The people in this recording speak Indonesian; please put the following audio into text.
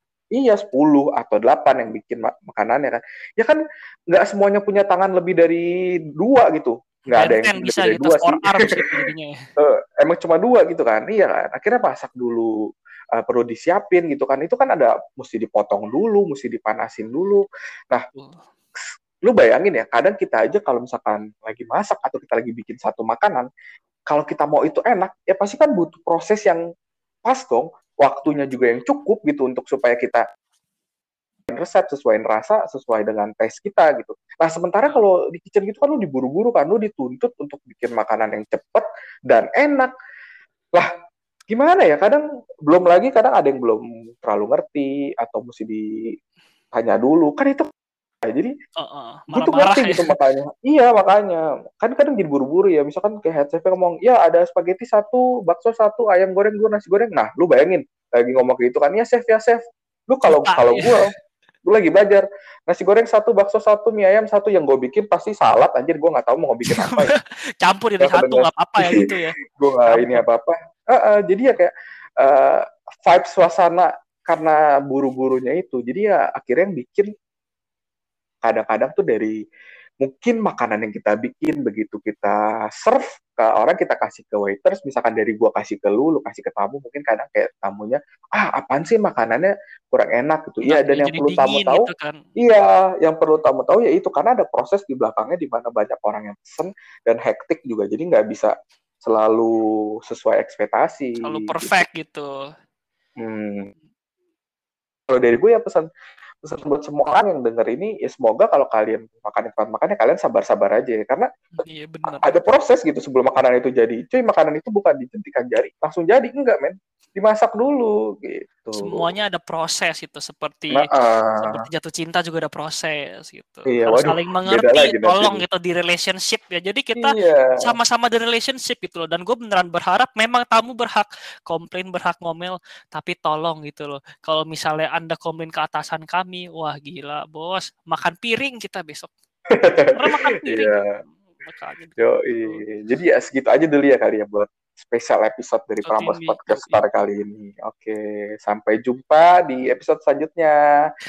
Iya, 10 atau 8 yang bikin mak makanannya kan. Ya kan nggak semuanya punya tangan lebih dari dua gitu. Nggak ada yang bisa dari gitu, dua sih. uh, emang cuma dua gitu kan. Iya kan. Akhirnya masak dulu uh, perlu disiapin gitu kan. Itu kan ada mesti dipotong dulu, mesti dipanasin dulu. Nah, lu bayangin ya kadang kita aja kalau misalkan lagi masak atau kita lagi bikin satu makanan kalau kita mau itu enak ya pasti kan butuh proses yang pas dong waktunya juga yang cukup gitu untuk supaya kita resep sesuai rasa sesuai dengan tes kita gitu nah sementara kalau di kitchen gitu kan lu diburu-buru kan lu dituntut untuk bikin makanan yang cepet dan enak lah gimana ya kadang belum lagi kadang ada yang belum terlalu ngerti atau mesti ditanya dulu kan itu Nah, jadi uh, uh, butuh ngerti ya. gitu makanya. Iya makanya. Kan kadang jadi buru-buru ya. Misalkan kayak head chef ngomong, ya ada spaghetti satu, bakso satu, ayam goreng dua, nasi goreng. Nah, lu bayangin lagi ngomong gitu kan, ya chef ya chef. Lu kalau kalau ya. gue, gue lagi belajar nasi goreng satu, bakso satu, mie ayam satu yang gue bikin pasti salad. Anjir gue nggak tahu mau bikin apa ya. Campur jadi satu nggak apa-apa ya gitu ya. gue nggak ini apa-apa. Uh, uh, jadi ya kayak uh, vibe suasana karena buru-burunya itu. Jadi ya akhirnya yang bikin kadang-kadang tuh dari mungkin makanan yang kita bikin begitu kita serve ke orang kita kasih ke waiters misalkan dari gua kasih ke lu lu kasih ke tamu mungkin kadang kayak tamunya ah apaan sih makanannya kurang enak gitu iya dan yang perlu tamu tahu gitu kan. iya yang perlu tamu tahu ya itu karena ada proses di belakangnya di mana banyak orang yang pesen dan hektik juga jadi nggak bisa selalu sesuai ekspektasi selalu perfect gitu, gitu. hmm. kalau dari gue ya pesan pesan buat semua orang yang denger ini ya semoga kalau kalian makan tempat makannya kalian sabar-sabar aja ya karena iya, bener. ada proses gitu sebelum makanan itu jadi cuy makanan itu bukan dijentikan jari langsung jadi enggak men dimasak dulu gitu. Semuanya ada proses itu seperti nah, uh, seperti jatuh cinta juga ada proses gitu. Iya, Harus waduh, saling mengerti, tolong gitu di relationship ya. Jadi kita iya. sama-sama di relationship gitu loh. Dan gue beneran berharap memang tamu berhak komplain, berhak ngomel, tapi tolong gitu loh. Kalau misalnya anda komplain ke atasan kami, wah gila bos. Makan piring kita besok. Karena makan piring. Iya. Gitu. Yo, jadi ya segitu aja dulu ya kali ya buat spesial episode dari Prambos Podcast Star kali ini. Oke, sampai jumpa di episode selanjutnya.